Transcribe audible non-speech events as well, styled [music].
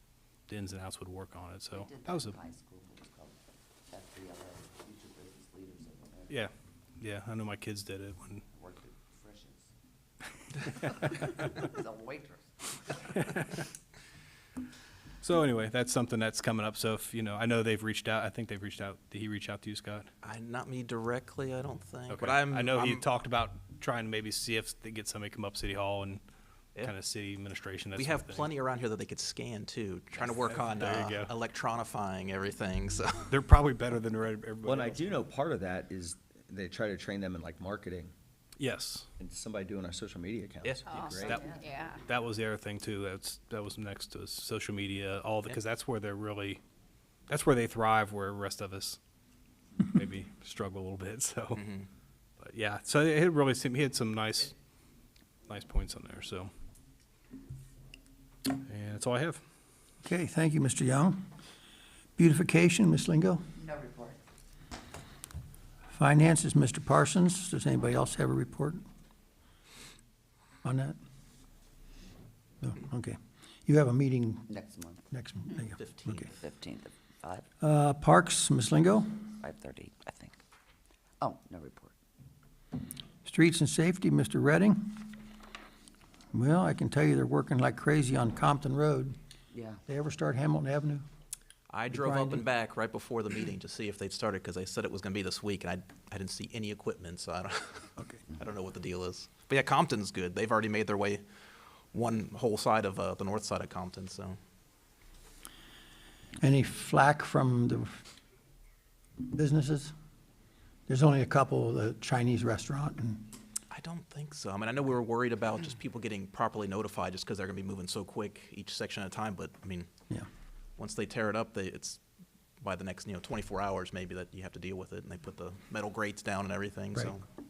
the ins and outs would work on it. So that was a yeah, yeah. I know my kids did it when [laughs] [laughs] So anyway, that's something that's coming up. So if you know, I know they've reached out. I think they've reached out. Did he reach out to you, Scott? I, not me directly, I don't think. Okay. But I'm. I know he I'm- talked about trying to maybe see if they get somebody come up City Hall and Yeah. kind of city administration. That We sort of have thing. plenty around here that they could scan too. Trying to work on There you uh, go. electronifying everything. So They're probably better than everybody. Well, and I else. do know part of that is they try to train them in like marketing Yes, and somebody doing our social media accounts. Yeah. would be Awesome, great. That- yeah. that was the other thing too. That's that was next to social media, all because that's where they're really, that's where they thrive. Where the rest of us maybe struggle a little bit. [laughs] So, but yeah. So it it really seemed he had some nice, nice points on there. So, and that's all I have. Okay, thank you, Mr. Young. Beautification, Ms. Lingo. No report. Finances, Mr. Parsons. Does anybody else have a report on that? No, okay. You have a meeting Next month, next, there you go. Fifteenth. Okay. fifteenth of five, Uh, Parks, Ms. Lingo. five-thirty, I think. Oh, no report. Streets and Safety, Mr. Redding. Well, I can tell you they're working like crazy on Compton Road. Yeah. They ever start Hamilton Avenue? I drove up grinding. and back right before the meeting to see if they'd started because they said it was going to be this week, and I I didn't see any equipment, so I don't. [laughs] I don't know what the deal is. But yeah, Compton's good. They've already made their way one whole side of uh, the north side of Compton, so. Any flack from the businesses? There's only a couple, the Chinese restaurant and, I don't think so. I mean, I know we were worried about just people getting properly notified just because they're going to be moving so quick each section at a time. But I mean, yeah. once they tear it up, they, it's by the next, you know, 24 hours maybe that you have to deal with it. And they put the metal grates down and everything. So Right.